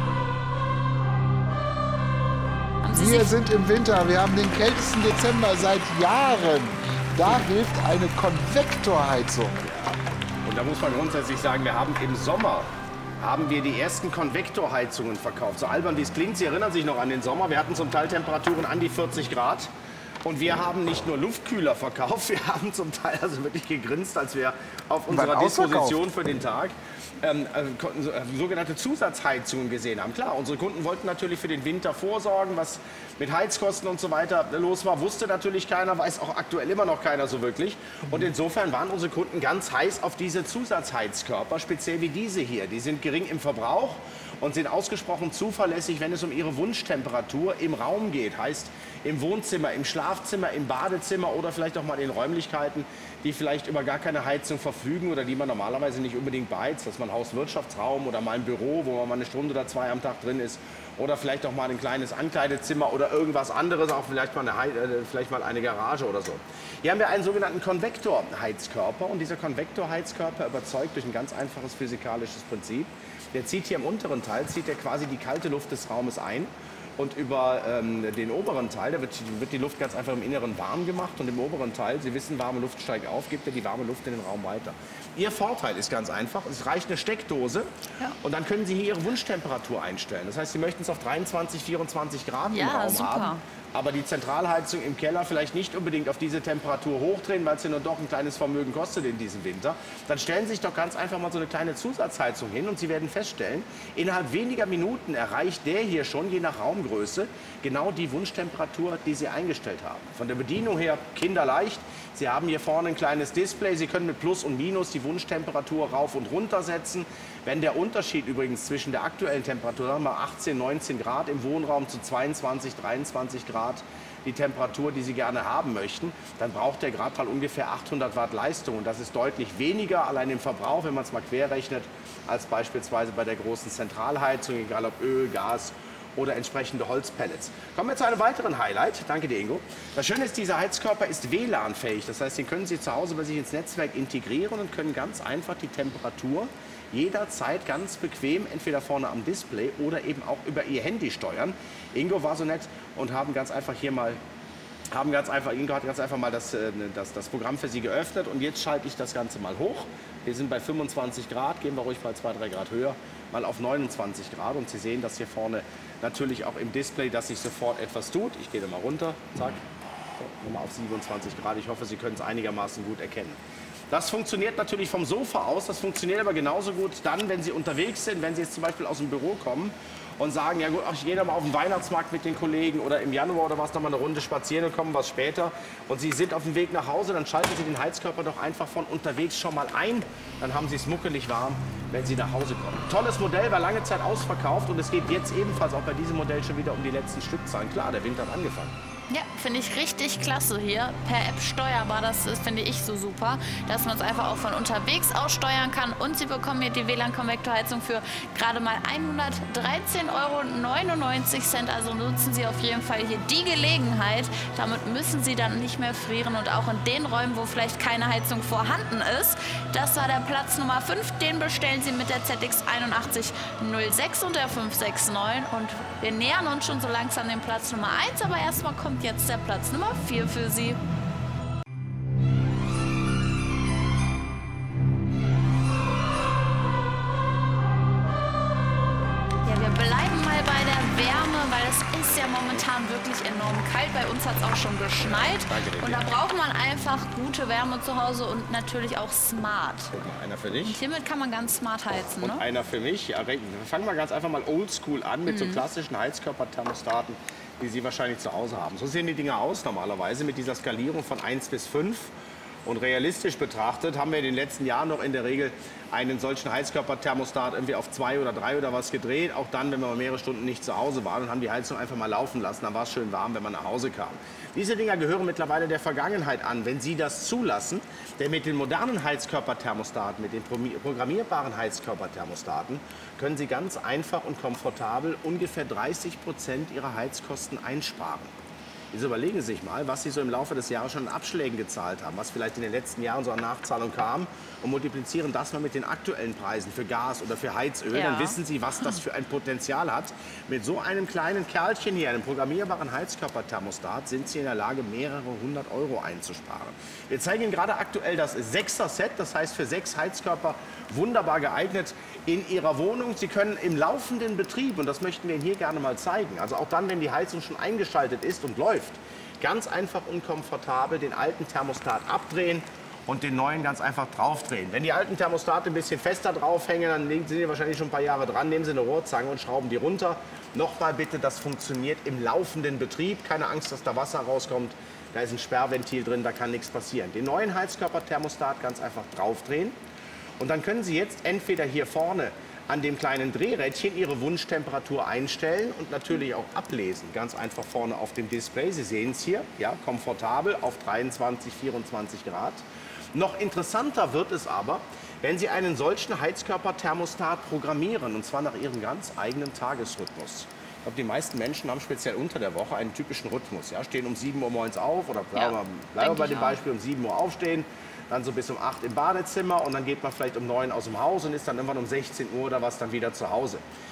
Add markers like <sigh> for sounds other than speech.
Haben Sie Wir sind im Winter. Wir haben den kältesten Dezember seit Jahren. Da hilft eine Konvektorheizung. Und da muss man grundsätzlich sagen, wir haben im Sommer haben wir die ersten Konvektorheizungen verkauft. So albern wie es klingt, Sie erinnern sich noch an den Sommer. Wir hatten zum Teil Temperaturen an die 40 Grad. Und wir haben nicht nur Luftkühler verkauft, <laughs> wir haben zum Teil also wirklich gegrinst, als wir auf unserer Disposition für den Tag ähm, äh, äh, sogenannte Zusatzheizungen gesehen haben. Klar, unsere Kunden wollten natürlich für den Winter vorsorgen, was mit Heizkosten und so weiter los war, wusste natürlich keiner, weiß auch aktuell immer noch keiner so wirklich. Und insofern waren unsere Kunden ganz heiß auf diese Zusatzheizkörper, speziell wie diese hier. Die sind gering im Verbrauch und sind ausgesprochen zuverlässig, wenn es um ihre Wunschtemperatur im Raum geht. Heißt im Wohnzimmer, im Schlafzimmer, im Badezimmer oder vielleicht auch mal in Räumlichkeiten, die vielleicht über gar keine Heizung verfügen oder die man normalerweise nicht unbedingt beheizt. Dass man Hauswirtschaftsraum oder mal ein Büro, wo man mal eine Stunde oder zwei am Tag drin ist oder vielleicht auch mal ein kleines Ankleidezimmer oder irgendwas anderes, auch vielleicht mal eine, äh, vielleicht mal eine Garage oder so. Hier haben wir einen sogenannten Konvektorheizkörper und dieser Konvektorheizkörper überzeugt durch ein ganz einfaches physikalisches Prinzip. Der zieht hier im unteren Teil, zieht er quasi die kalte Luft des Raumes ein und über ähm, den oberen Teil, da wird, wird, die Luft ganz einfach im Inneren warm gemacht und im oberen Teil, Sie wissen, warme Luft steigt auf, gibt er die warme Luft in den Raum weiter. Ihr Vorteil ist ganz einfach, es reicht eine Steckdose ja. und dann können Sie hier Ihre Wunschtemperatur einstellen. Das heißt, Sie möchten es auf 23, 24 Grad ja, im Raum super. haben aber die Zentralheizung im Keller vielleicht nicht unbedingt auf diese Temperatur hochdrehen, weil es ja nur doch ein kleines Vermögen kostet in diesem Winter, dann stellen Sie sich doch ganz einfach mal so eine kleine Zusatzheizung hin und Sie werden feststellen, innerhalb weniger Minuten erreicht der hier schon, je nach Raumgröße, genau die Wunschtemperatur, die Sie eingestellt haben. Von der Bedienung her kinderleicht. Sie haben hier vorne ein kleines Display. Sie können mit Plus und Minus die Wunschtemperatur rauf und runter setzen. Wenn der Unterschied übrigens zwischen der aktuellen Temperatur, sagen wir 18, 19 Grad im Wohnraum zu 22, 23 Grad, die Temperatur, die Sie gerne haben möchten, dann braucht der Gradfall ungefähr 800 Watt Leistung. Und das ist deutlich weniger allein im Verbrauch, wenn man es mal querrechnet, als beispielsweise bei der großen Zentralheizung, egal ob Öl, Gas oder entsprechende Holzpellets. Kommen wir zu einem weiteren Highlight. Danke dir, Ingo. Das Schöne ist, dieser Heizkörper ist WLAN-fähig. Das heißt, den können Sie zu Hause bei sich ins Netzwerk integrieren und können ganz einfach die Temperatur jederzeit ganz bequem entweder vorne am Display oder eben auch über Ihr Handy steuern. Ingo war so nett und haben ganz einfach hier mal haben ganz einfach, Ingo hat ganz einfach mal das, äh, das, das Programm für Sie geöffnet und jetzt schalte ich das Ganze mal hoch. Wir sind bei 25 Grad, gehen wir ruhig bei 2, 3 Grad höher, mal auf 29 Grad und Sie sehen, dass hier vorne natürlich auch im Display, dass sich sofort etwas tut. Ich gehe da mal runter, zack, so, nochmal auf 27 Grad. Ich hoffe, Sie können es einigermaßen gut erkennen. Das funktioniert natürlich vom Sofa aus, das funktioniert aber genauso gut dann, wenn Sie unterwegs sind, wenn Sie jetzt zum Beispiel aus dem Büro kommen und sagen, ja gut, ach, ich gehe da mal auf den Weihnachtsmarkt mit den Kollegen oder im Januar oder was, noch mal eine Runde spazieren und kommen was später und Sie sind auf dem Weg nach Hause, dann schalten Sie den Heizkörper doch einfach von unterwegs schon mal ein. Dann haben Sie es muckelig warm, wenn Sie nach Hause kommen. Tolles Modell, war lange Zeit ausverkauft und es geht jetzt ebenfalls auch bei diesem Modell schon wieder um die letzten Stückzahlen. Klar, der Winter hat angefangen. Ja, finde ich richtig klasse hier. Per App steuerbar, das finde ich so super, dass man es einfach auch von unterwegs aus steuern kann. Und Sie bekommen hier die WLAN-Konvektorheizung für gerade mal 113,99 Euro. Also nutzen Sie auf jeden Fall hier die Gelegenheit. Damit müssen Sie dann nicht mehr frieren und auch in den Räumen, wo vielleicht keine Heizung vorhanden ist. Das war der Platz Nummer 5. Den bestellen Sie mit der ZX 8106 und der 569. Und wir nähern uns schon so langsam dem Platz Nummer 1. Aber erstmal kommt jetzt der Platz Nummer 4 für Sie. bleiben mal bei der Wärme, weil es ist ja momentan wirklich enorm kalt. Bei uns hat es auch schon geschneit. Und da braucht man einfach gute Wärme zu Hause und natürlich auch smart. Einer für dich. Und hiermit kann man ganz smart heizen. Und ne? einer für mich. Ja, fangen wir ganz einfach mal oldschool an mit mhm. so klassischen Heizkörperthermostaten die Sie wahrscheinlich zu Hause haben. So sehen die Dinge aus normalerweise mit dieser Skalierung von 1 bis 5. Und realistisch betrachtet haben wir in den letzten Jahren noch in der Regel einen solchen Heizkörperthermostat irgendwie auf zwei oder drei oder was gedreht. Auch dann, wenn wir mehrere Stunden nicht zu Hause waren und haben die Heizung einfach mal laufen lassen. Dann war es schön warm, wenn man nach Hause kam. Diese Dinger gehören mittlerweile der Vergangenheit an, wenn Sie das zulassen. Denn mit den modernen Heizkörperthermostaten, mit den programmierbaren Heizkörperthermostaten, können Sie ganz einfach und komfortabel ungefähr 30 Prozent Ihrer Heizkosten einsparen. Jetzt überlegen Sie sich mal, was Sie so im Laufe des Jahres schon an Abschlägen gezahlt haben, was vielleicht in den letzten Jahren so an Nachzahlung kam und multiplizieren das mal mit den aktuellen Preisen für Gas oder für Heizöl. Ja. Dann wissen Sie, was das für ein Potenzial hat. Mit so einem kleinen Kerlchen hier, einem programmierbaren Heizkörperthermostat, sind Sie in der Lage, mehrere hundert Euro einzusparen. Wir zeigen Ihnen gerade aktuell das 6er Set, das heißt für sechs Heizkörper wunderbar geeignet in Ihrer Wohnung. Sie können im laufenden Betrieb, und das möchten wir Ihnen hier gerne mal zeigen, also auch dann, wenn die Heizung schon eingeschaltet ist und läuft, ganz einfach und komfortabel den alten Thermostat abdrehen und den neuen ganz einfach draufdrehen. Wenn die alten Thermostate ein bisschen fester draufhängen, dann sind Sie wahrscheinlich schon ein paar Jahre dran, nehmen Sie eine Rohrzange und schrauben die runter. Nochmal bitte, das funktioniert im laufenden Betrieb. Keine Angst, dass da Wasser rauskommt. Da ist ein Sperrventil drin, da kann nichts passieren. Den neuen Heizkörperthermostat ganz einfach draufdrehen. Und dann können Sie jetzt entweder hier vorne an dem kleinen Drehrädchen Ihre Wunschtemperatur einstellen und natürlich auch ablesen. Ganz einfach vorne auf dem Display. Sie sehen es hier, ja, komfortabel auf 23, 24 Grad. Noch interessanter wird es aber, wenn Sie einen solchen Heizkörperthermostat programmieren, und zwar nach Ihrem ganz eigenen Tagesrhythmus. Ich glaube, die meisten Menschen haben speziell unter der Woche einen typischen Rhythmus. Ja, stehen um 7 Uhr morgens auf oder bleiben, wir- bleiben wir bei dem. Beispiel um 7 Uhr aufstehen, dann so bis um 8 im Badezimmer und dann geht man vielleicht um 9 aus dem Haus und ist dann irgendwann um 16 Uhr oder was dann wieder zu Hause.